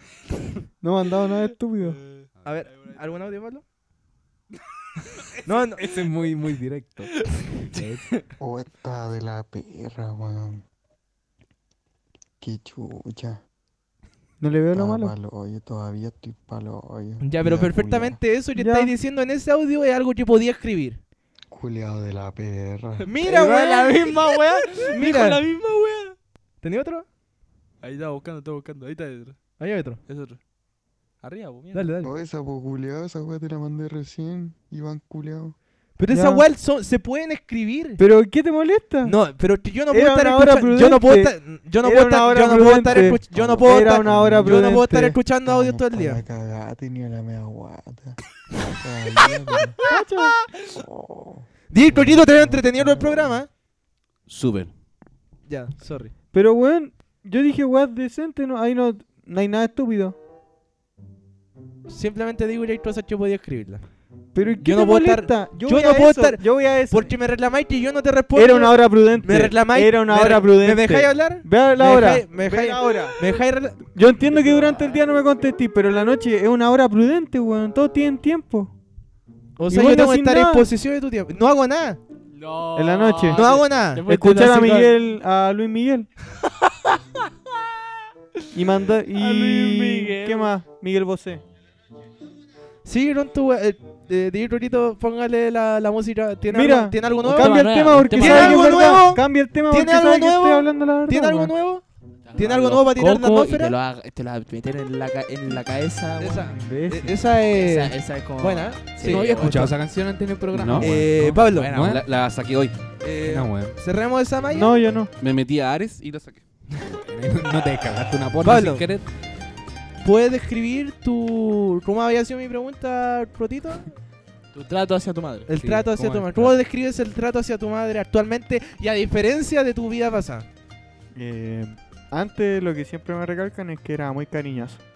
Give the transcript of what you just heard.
No me han dado nada estúpido. A ver, ¿algún audio, Pablo? no, no. Ese es muy, muy directo. O Oh, esta de la perra, weón. Qué chucha. No le veo lo Estaba malo. pa'l hoyo, todavía estoy palo hoyo. Ya, pero Mira, perfectamente eso que Ya. estáis diciendo en ese audio es algo que podía escribir. Culia- Culiao de la perra. Mira, Igual weón. la misma weón. Mira. La Mira. misma weón. ¿Tenía otro? Ahí está buscando, está buscando. Ahí está otro. Ahí hay otro. Es otro. Arriba, po, mierda. Dale, dale. O Oh, esa po culiao, esa weá te la mandé recién, Iván culiao. Pero Ya. esa weá son- se pueden escribir. ¿Pero qué te molesta? No, pero que yo no Era puedo estar una hora escuchando. Yo no puedo prudente. estar. Yo no Era puedo una estar. hora Yo no puedo estar prudente. escuch- Yo no puedo Era estar. una hora Yo no puedo estar prudente. escuchando audio todo el día. Estábamos pa' La cagada, tenía la media guata. La cagada, pero- Oh. Di, Coquito, te veo entretenido el programa. Súper. Ya, sorry. Pero weón, yo dije weón decente, no, ahí no, no hay nada estúpido. Simplemente digo que hay cosas que podía escribirlas. Pero ¿qué Yo te no puedo estar- molesta? Yo, yo voy no a puedo eso, estar- Yo voy a eso. Porque me reclamáis que yo no te respondo. Era una hora prudente. Me reclamáis. Era una me hora re- prudente. ¿Me dejáis hablar? Ve la Me hora. dejáis- me Ve dejáis- la hora. ¿Me dejáis hablar? Yo entiendo que durante el día no me contestís, pero la noche es una hora prudente, weón. Todos tienen tiempo. O Y sea, vos yo tengo no que hacís estar en nada. posición de tu tiempo. No hago nada. No. En la noche. No hago nada. Después te Escuchar la a cigarra. Miguel, a Luis Miguel. y manda y A Luis Miguel. ¿Qué más? Miguel Bosé. Sí, pronto, eh, eh, DJ Rorito, póngale la, la música. ¿Tiene Mira, algo, ¿tiene algo nuevo? Cambia nueva, el tema un porque tema sabe nueva. que es ¿Tiene verdad. algo nuevo? Cambia el tema porque ¿Tiene sabe algo que estoy nuevo? hablando la verdad. ¿Tiene algo weón. nuevo? Te ¿Tiene agarra algo los nuevo para tirar la cocos y atmósfera? Te lo vas te lo vas a meter en la, ca- en la cabeza. weón. Esa, ¿Ves? e- esa es. Esa, esa es como. buena. Sí, no había bueno. escuchado esa canción antes en el programa. No, weón. Eh, No. Pablo, Buena, No, weón. la, la saqué hoy. eh, Buena, weón. cerremos esa malla. No, yo no. Me metí a Ares y la saqué. No te cagaste una porra Pablo. sin querer. ¿Puedes describir tu. ¿Cómo había sido mi pregunta, Rotito? Tu trato hacia tu madre. El Sí, trato hacia ¿cómo tu es? madre. ¿Cómo describes el trato hacia tu madre actualmente y a diferencia de tu vida pasada? Eh, antes lo que siempre me recalcan es que era muy cariñoso.